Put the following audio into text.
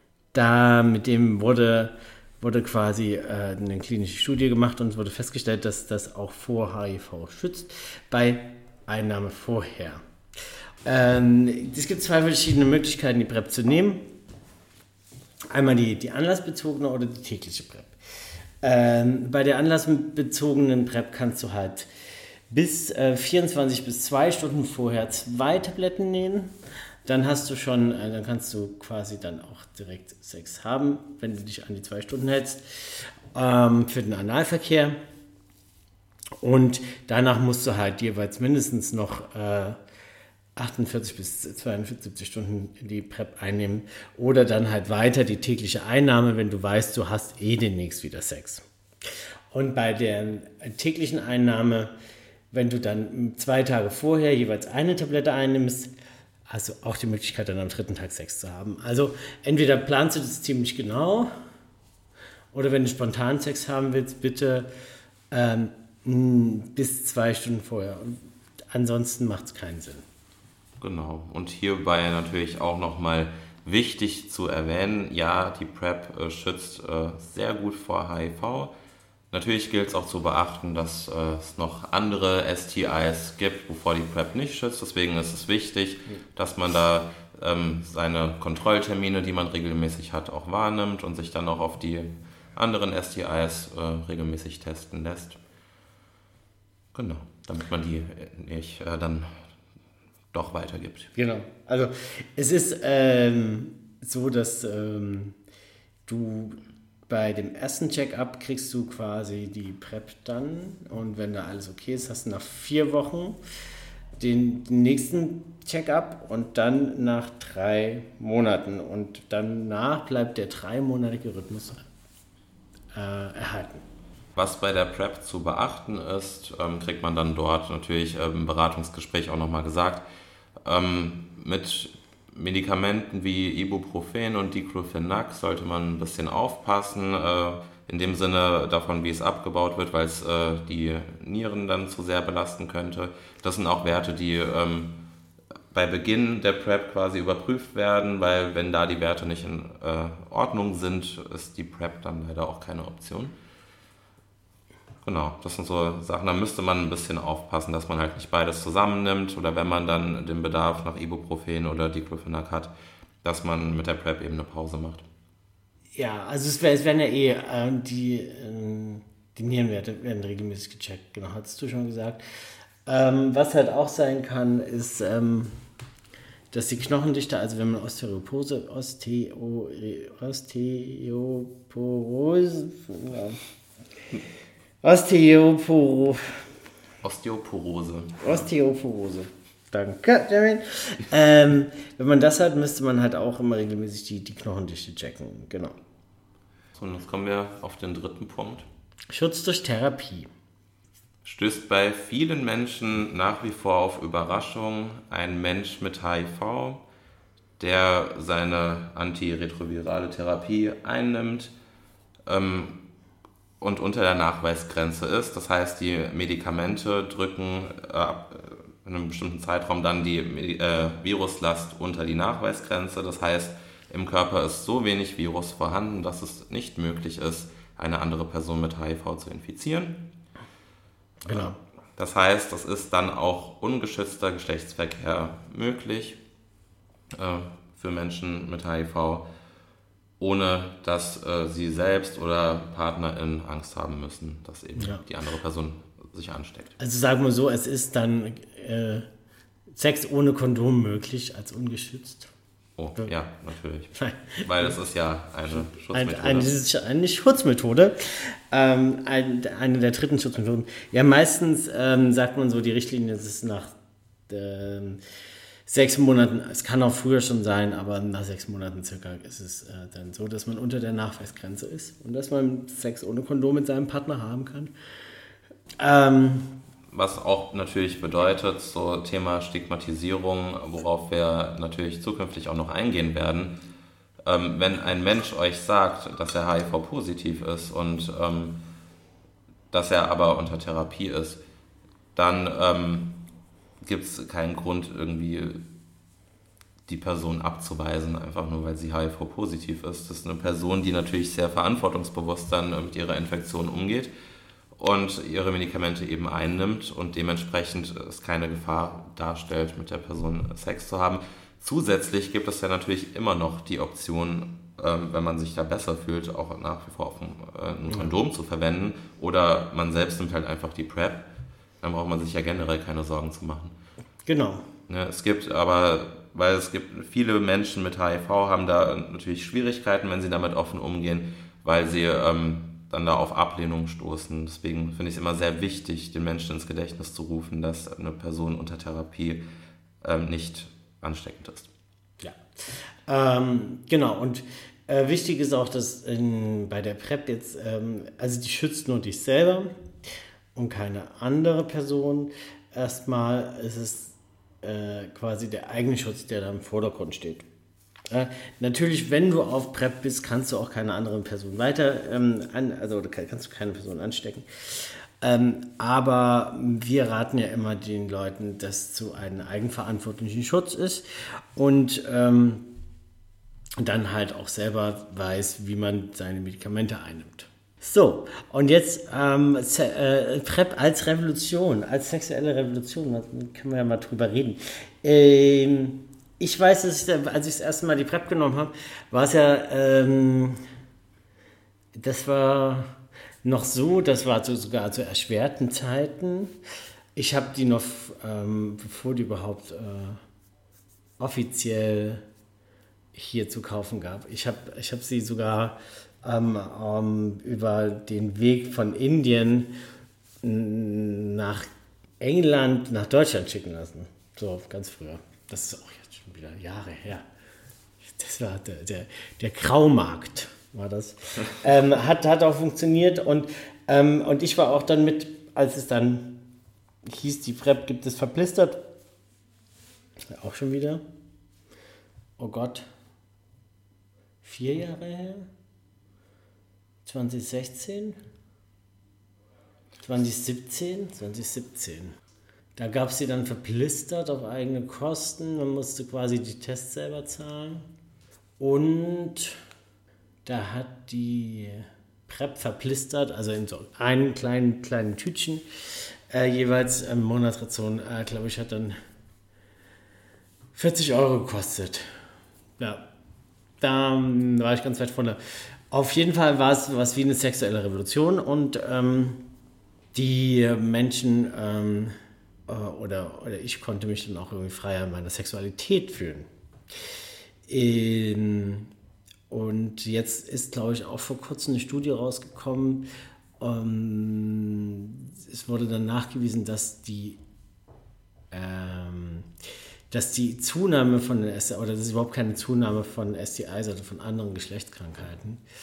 da mit dem wurde, wurde quasi äh, eine klinische Studie gemacht und es wurde festgestellt, dass das auch vor HIV schützt, bei Einnahme vorher. Ähm, es gibt zwei verschiedene Möglichkeiten, die PrEP zu nehmen. Einmal die, die anlassbezogene oder die tägliche PrEP. Ähm, bei der anlassbezogenen PrEP kannst du halt bis äh, 24 bis 2 Stunden vorher zwei Tabletten nehmen. Dann hast du schon, äh, dann kannst du quasi dann auch direkt Sex haben, wenn du dich an die zwei Stunden hältst, ähm, für den Analverkehr. Und danach musst du halt jeweils mindestens noch äh, 48 bis 72 Stunden die PrEP einnehmen oder dann halt weiter die tägliche Einnahme, wenn du weißt, du hast eh demnächst wieder Sex. Und bei der täglichen Einnahme, wenn du dann zwei Tage vorher jeweils eine Tablette einnimmst, hast du auch die Möglichkeit, dann am dritten Tag Sex zu haben. Also entweder planst du das ziemlich genau oder wenn du spontan Sex haben willst, bitte ähm, bis zwei Stunden vorher. Ansonsten macht es keinen Sinn. Genau. Und hierbei natürlich auch nochmal wichtig zu erwähnen, ja, die PrEP äh, schützt äh, sehr gut vor HIV. Natürlich gilt es auch zu beachten, dass äh, es noch andere STIs gibt, wovor die PrEP nicht schützt. Deswegen ist es wichtig, dass man da ähm, seine Kontrolltermine, die man regelmäßig hat, auch wahrnimmt und sich dann auch auf die anderen STIs äh, regelmäßig testen lässt. Genau, damit man die nicht äh, dann doch weitergibt. Genau. Also es ist ähm, so, dass ähm, du bei dem ersten Check-up kriegst du quasi die PrEP dann und wenn da alles okay ist, hast du nach vier Wochen den, den nächsten Check-up und dann nach drei Monaten und danach bleibt der dreimonatige Rhythmus äh, erhalten. Was bei der PrEP zu beachten ist, ähm, kriegt man dann dort natürlich ähm, im Beratungsgespräch auch nochmal gesagt. Ähm, mit Medikamenten wie Ibuprofen und Diclofenac sollte man ein bisschen aufpassen, äh, in dem Sinne davon, wie es abgebaut wird, weil es äh, die Nieren dann zu sehr belasten könnte. Das sind auch Werte, die ähm, bei Beginn der PrEP quasi überprüft werden, weil wenn da die Werte nicht in äh, Ordnung sind, ist die PrEP dann leider auch keine Option. Genau, das sind so Sachen, da müsste man ein bisschen aufpassen, dass man halt nicht beides zusammennimmt oder wenn man dann den Bedarf nach Ibuprofen oder Diclofenac hat, dass man mit der PrEP eben eine Pause macht. Ja, also es, wär, es werden ja eh äh, die, äh, die Nierenwerte werden regelmäßig gecheckt, genau, hast du schon gesagt. Ähm, was halt auch sein kann, ist, ähm, dass die Knochendichte, also wenn man Osteoporose, Osteo, Osteoporose, ja. Osteoporo, Osteoporose. Osteoporose. Danke, Jamin. ähm, wenn man das hat, müsste man halt auch immer regelmäßig die, die Knochendichte checken. Genau. So, und jetzt kommen wir auf den dritten Punkt. Schutz durch Therapie. Stößt bei vielen Menschen nach wie vor auf Überraschung ein Mensch mit HIV, der seine antiretrovirale Therapie einnimmt ähm, und unter der Nachweisgrenze ist. Das heißt, die Medikamente drücken äh, ab in einem bestimmten Zeitraum dann die äh, Viruslast unter die Nachweisgrenze. Das heißt, im Körper ist so wenig Virus vorhanden, dass es nicht möglich ist, eine andere Person mit HIV zu infizieren. Genau. Das heißt, es ist dann auch ungeschützter Geschlechtsverkehr möglich äh, für Menschen mit HIV. Ohne dass äh, sie selbst oder Partnerin Angst haben müssen, dass eben ja. die andere Person sich ansteckt. Also sagen wir so, es ist dann äh, Sex ohne Kondom möglich als ungeschützt. Oh, ja, natürlich. Weil es ist ja eine Schutzmethode. Eine, eine, eine Schutzmethode. Ähm, eine der dritten Schutzmethoden. Ja, meistens ähm, sagt man so, die Richtlinie ist nach ähm, sechs Monaten, es kann auch früher schon sein, aber nach sechs Monaten circa ist es äh, dann so, dass man unter der Nachweisgrenze ist und dass man Sex ohne Kondom mit seinem Partner haben kann. Ähm, was auch natürlich bedeutet, so Thema Stigmatisierung, worauf wir natürlich zukünftig auch noch eingehen werden. Ähm, wenn ein Mensch euch sagt, dass er HIV-positiv ist und ähm, dass er aber unter Therapie ist, dann ähm, gibt es keinen Grund, irgendwie die Person abzuweisen, einfach nur weil sie HIV-positiv ist. Das ist eine Person, die natürlich sehr verantwortungsbewusst dann mit ihrer Infektion umgeht und ihre Medikamente eben einnimmt und dementsprechend es keine Gefahr darstellt, mit der Person Sex zu haben. Zusätzlich gibt es ja natürlich immer noch die Option, ähm, wenn man sich da besser fühlt, auch nach wie vor auf ein, äh, ein Kondom zu verwenden oder man selbst nimmt halt einfach die PrEP, dann braucht man sich ja generell keine Sorgen zu machen. Genau. Ja, es gibt aber, weil es gibt viele Menschen mit HIV haben da natürlich Schwierigkeiten, wenn sie damit offen umgehen, weil sie ähm, dann da auf Ablehnung stoßen. Deswegen finde ich es immer sehr wichtig, den Menschen ins Gedächtnis zu rufen, dass eine Person unter Therapie ähm, nicht ansteckend ist. Ja, ähm, genau. Und äh, wichtig ist auch, dass in, bei der PrEP jetzt, ähm, also die schützt nur dich selber und keine andere Person. Erstmal ist es äh, quasi der eigene Schutz, der da im Vordergrund steht. Äh, natürlich, wenn du auf PrEP bist, kannst du auch keine anderen Personen weiter, ähm, an, also kannst du keine Person anstecken. Ähm, aber wir raten ja immer den Leuten, dass zu einem eigenverantwortlichen Schutz ist und ähm, dann halt auch selber weiß, wie man seine Medikamente einnimmt. So, und jetzt ähm, äh, PrEP als Revolution, als sexuelle Revolution, da können wir ja mal drüber reden. Ähm, ich weiß, dass ich, als ich das erste Mal die PrEP genommen habe, war es ja, ähm, das war noch so, das war so, sogar zu erschwerten Zeiten. Ich habe die noch, ähm, bevor die überhaupt äh, offiziell hier zu kaufen gab. Ich habe ich hab sie sogar ähm, ähm, über den Weg von Indien nach England, nach Deutschland schicken lassen. So ganz früher. Das ist auch jetzt schon wieder Jahre her. Das war der, der, der Graumarkt, war das. ähm, hat, hat auch funktioniert und, ähm, und ich war auch dann mit, als es dann hieß, die PrEP gibt es verplistert. Auch schon wieder. Oh Gott. Vier Jahre her? 2016? 2017? 2017. Da gab es sie dann verplistert auf eigene Kosten. Man musste quasi die Tests selber zahlen. Und da hat die PrEP verplistert, also in so einem kleinen, kleinen Tütchen, äh, jeweils im Monatsration, äh, glaube ich, hat dann 40 Euro gekostet. Ja, da ähm, war ich ganz weit vorne. Auf jeden Fall war es was wie eine sexuelle Revolution und ähm, die Menschen ähm, äh, oder, oder ich konnte mich dann auch irgendwie freier in meiner Sexualität fühlen. In, und jetzt ist, glaube ich, auch vor kurzem eine Studie rausgekommen. Ähm, es wurde dann nachgewiesen, dass die ähm, dass die Zunahme von STI, oder das ist überhaupt keine Zunahme von STIs, also von anderen Geschlechtskrankheiten,